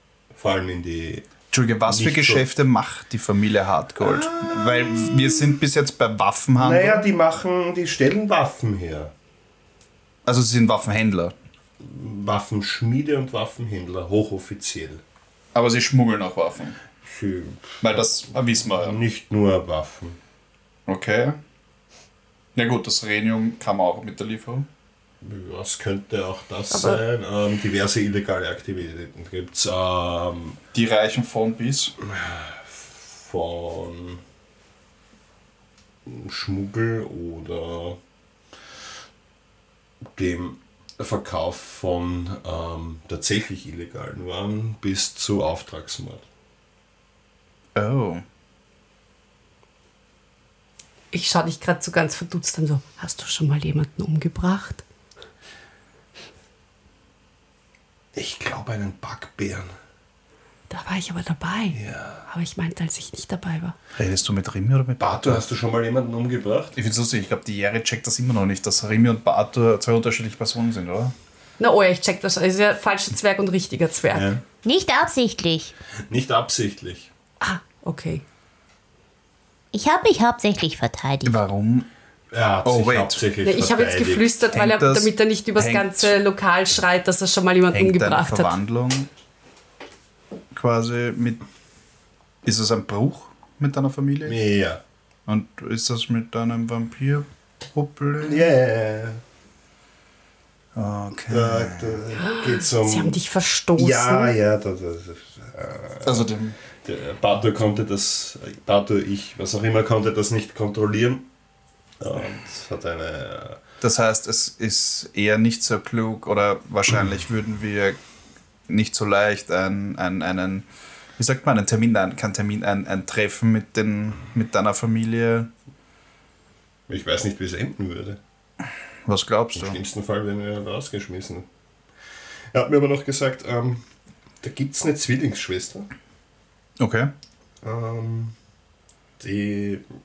Vor allem in die. Entschuldige, was für Nicht so. Geschäfte macht die Familie Hartgold? Ah. Weil wir sind bis jetzt bei Waffenhandel. Naja, die machen, die stellen Waffen her. Also sie sind Waffenhändler. Waffenschmiede und Waffenhändler, hochoffiziell. Aber sie schmuggeln auch Waffen. Sie- Weil das ah, wissen wir ja. Nicht nur Waffen. Okay. Ja gut, das Rhenium kam auch mit der Lieferung. Was könnte auch das Aber- sein? Ähm, diverse illegale Aktivitäten gibt es ähm, Die reichen von bis. von Schmuggel oder dem Verkauf von ähm, tatsächlich illegalen Waren bis zu Auftragsmord. Oh. ich schaue dich gerade so ganz verdutzt an, so, hast du schon mal jemanden umgebracht? Ich glaube einen Backbären. Da war ich aber dabei. Ja. Aber ich meinte, als ich nicht dabei war. Redest du mit Rimi oder mit Bato, hast du schon mal jemanden umgebracht? Ich find's lustig, ich glaube, die Jere checkt das immer noch nicht, dass Rimi und Bartur zwei unterschiedliche Personen sind, oder? Na oh ja, ich check das. Es ist ja falscher Zwerg und richtiger Zwerg. Ja. Nicht absichtlich. Nicht absichtlich. Ah, okay. Ich habe mich hauptsächlich verteidigt. Warum? Er hat Oh, sich wait. hauptsächlich Ja, ich habe jetzt verteidigt. geflüstert, weil er, Hängt das- damit er nicht übers hängt- ganze Lokal schreit, dass er schon mal jemanden Hängt deine umgebracht hat. Verwandlung quasi mit. Ist es ein Bruch mit deiner Familie? Ja. Und ist das mit deinem Vampirproblem? Ah, Yeah. Okay. Da, da geht's um. Sie haben dich verstoßen. ja, ja, da, da, da. äh, Also dem. Der Bato konnte das, Bato, ich, was auch immer, konnte das nicht kontrollieren. Und hat eine. Das heißt, es ist eher nicht so klug oder wahrscheinlich würden wir nicht so leicht einen, einen, einen wie sagt man, einen Termin, ein, kein Termin, ein, ein Treffen mit, den, mit deiner Familie. Ich weiß nicht, wie es enden würde. Was glaubst Im du? schlimmsten Fall werden wir rausgeschmissen. Er hat mir aber noch gesagt, ähm, da gibt es eine Zwillingsschwester, Okay. ähm, die